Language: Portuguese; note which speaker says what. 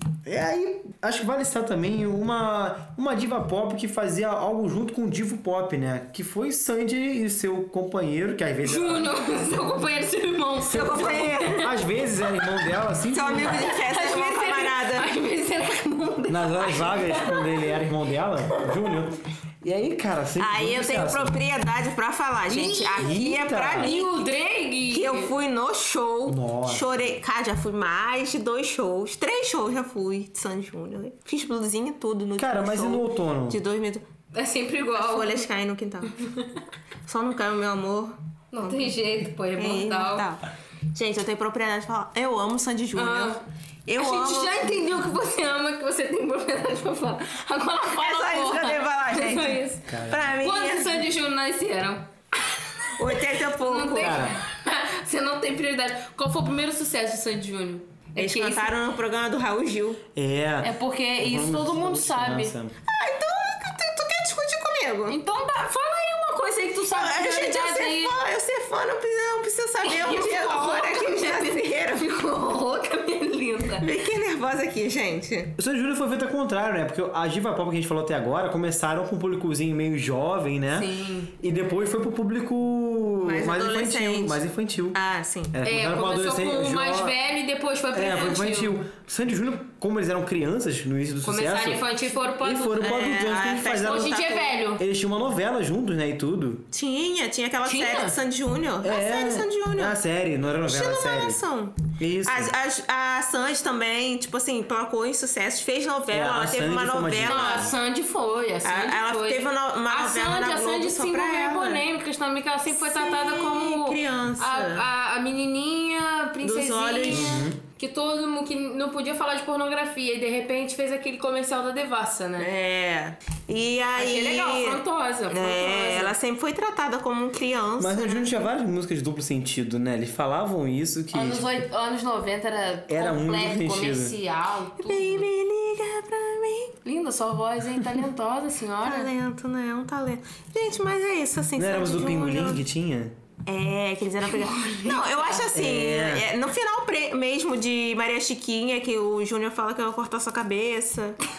Speaker 1: é aí. Acho que vale citar também uma, uma diva pop que fazia algo junto com o divo pop, né? Que foi Sandy e seu companheiro, que às vezes.
Speaker 2: Bruno, seu companheiro, seu irmão.
Speaker 3: Seu companheiro.
Speaker 1: Às vezes era irmão dela, assim.
Speaker 3: Seu amigo de festa,
Speaker 2: Às
Speaker 3: meu
Speaker 2: vezes ele-
Speaker 3: camarada.
Speaker 2: Às vezes ele é irmão dele.
Speaker 1: Nas horas vagas, quando ele era irmão dela, Júnior. E aí, cara, sempre.
Speaker 3: Aí
Speaker 1: muito
Speaker 3: eu tenho
Speaker 1: sucesso.
Speaker 3: propriedade pra falar, gente. Aqui é pra
Speaker 1: Eita.
Speaker 2: E
Speaker 3: mim.
Speaker 2: o Drake.
Speaker 3: Que eu fui no show,
Speaker 1: Nossa.
Speaker 3: chorei. Cara, já fui mais de dois shows. Três shows já fui de San Júnior. Fiz blusinha e tudo no
Speaker 1: Cara,
Speaker 3: último
Speaker 1: mas e
Speaker 3: show
Speaker 1: no outono?
Speaker 3: De dois mil...
Speaker 2: É sempre
Speaker 3: As
Speaker 2: igual.
Speaker 3: folhas caem no quintal. Só não cai o meu amor.
Speaker 2: Não tem jeito, pô, é
Speaker 3: É
Speaker 2: mortal.
Speaker 3: imortal. Gente, eu tenho propriedade pra falar. Eu amo Sandy Júnior.
Speaker 2: Ah.
Speaker 3: Eu
Speaker 2: a
Speaker 3: amo.
Speaker 2: gente já entendeu que você ama, que você tem propriedade pra falar. Agora fala,
Speaker 3: É só isso que eu
Speaker 2: porra.
Speaker 3: tenho pra falar,
Speaker 2: É só
Speaker 3: gente.
Speaker 2: isso.
Speaker 3: Pra mim,
Speaker 2: Quantos
Speaker 3: é
Speaker 2: Sandy e Júnior nasceram?
Speaker 3: 80 e pouco.
Speaker 2: Não tem...
Speaker 1: Cara.
Speaker 2: você não tem prioridade. Qual foi o primeiro sucesso de Sandy Júnior? É
Speaker 3: Eles
Speaker 2: que isso-
Speaker 3: cantaram no programa do Raul Gil.
Speaker 1: É.
Speaker 2: É porque isso todo mundo
Speaker 3: Ah,
Speaker 2: sabe.
Speaker 3: então tu, tu quer discutir comigo?
Speaker 2: Então dá- fala aí uma coisa aí que tu sabe.
Speaker 3: Ah, gente, eu
Speaker 2: prioridade aí.
Speaker 3: ser fã, eu ser fã, não precisa, não precisa saber
Speaker 2: Eu
Speaker 3: onde é
Speaker 2: fico
Speaker 3: a hora
Speaker 2: louca,
Speaker 3: que eles
Speaker 2: minha
Speaker 3: nasceram.
Speaker 2: Ficou louca, minha linda.
Speaker 3: Fiquei nervosa aqui, gente.
Speaker 1: O Sandy Júnior foi feito ao contrário, né? Porque a diva pop que a gente falou até agora começaram com um públicozinho meio jovem, né?
Speaker 2: Sim.
Speaker 1: E depois foi pro público
Speaker 3: Mais
Speaker 1: mais,
Speaker 3: adolescente.
Speaker 1: infantil. Mais infantil.
Speaker 3: Ah, sim.
Speaker 1: É,
Speaker 2: É,
Speaker 1: começaram
Speaker 2: começou com o
Speaker 1: jo-
Speaker 2: mais velho e depois foi pro
Speaker 1: É, foi
Speaker 2: infantil.
Speaker 1: infantil. Sandy Júnior, como eles eram crianças no início do
Speaker 2: Começaram
Speaker 1: sucesso.
Speaker 2: infantil e foram pro
Speaker 1: E
Speaker 2: adulto.
Speaker 1: foram pro
Speaker 3: É,
Speaker 1: adulto. então
Speaker 3: a
Speaker 1: eles
Speaker 3: festa
Speaker 1: fizeram-
Speaker 2: Hoje em dia é
Speaker 3: Tá
Speaker 2: velho.
Speaker 1: Eles tinham uma novela juntos, né? E tudo.
Speaker 3: Tinha, tinha aquela
Speaker 2: Tinha?
Speaker 3: série de Sandy Júnior. a série de Sandy
Speaker 1: É a
Speaker 3: Júnior.
Speaker 1: série, não era novela,
Speaker 3: Estilo
Speaker 1: a série.
Speaker 3: malhação.
Speaker 1: Isso.
Speaker 3: As- as- A, Sandy também, tipo assim, placou em sucesso, fez novela,
Speaker 1: É, a
Speaker 3: ela teve
Speaker 1: Sandy
Speaker 3: uma
Speaker 1: foi uma
Speaker 3: novela.
Speaker 1: diva.
Speaker 2: Não, a Sandy foi, a Sandy
Speaker 3: ela
Speaker 2: foi.
Speaker 3: teve uma- uma
Speaker 2: a
Speaker 3: novela
Speaker 2: Sandy,
Speaker 3: na
Speaker 2: a Sandy
Speaker 3: Globo só
Speaker 2: se
Speaker 3: pra
Speaker 2: envolveu em
Speaker 3: ela.
Speaker 2: polêmicas também, que ela sempre foi
Speaker 3: Sim,
Speaker 2: tratada como
Speaker 3: criança.
Speaker 2: A, a- a menininha, princesinha,
Speaker 3: olhos.
Speaker 2: que todo mundo que não podia falar de pornografia e de repente fez aquele comercial da Devassa, né?
Speaker 3: É. E aí.
Speaker 2: Achei legal, afrontosa, afrontosa.
Speaker 3: É, ela sempre foi tratada como criança. né?
Speaker 1: Mas Sandy Júnior tinha várias músicas de duplo sentido, né? Eles falavam isso que.
Speaker 2: Anos, oit- anos 90 era,
Speaker 1: Era muito
Speaker 2: completo,
Speaker 1: sentido.
Speaker 2: comercial,
Speaker 3: Baby,
Speaker 2: tudo.
Speaker 3: liga pra mim.
Speaker 2: Linda sua voz, hein? Talentosa, senhora.
Speaker 3: Talento, né? É um talento. Gente, mas é isso, assim.
Speaker 1: Não era a
Speaker 3: Sandy
Speaker 1: música do
Speaker 3: Júnior-
Speaker 1: Pinguim que tinha?
Speaker 3: É, que eles eram pegados. Não, eu acho assim,
Speaker 1: É.
Speaker 3: é, no final pre- mesmo de Maria Chiquinha, que o Júnior fala que eu vou cortar sua cabeça.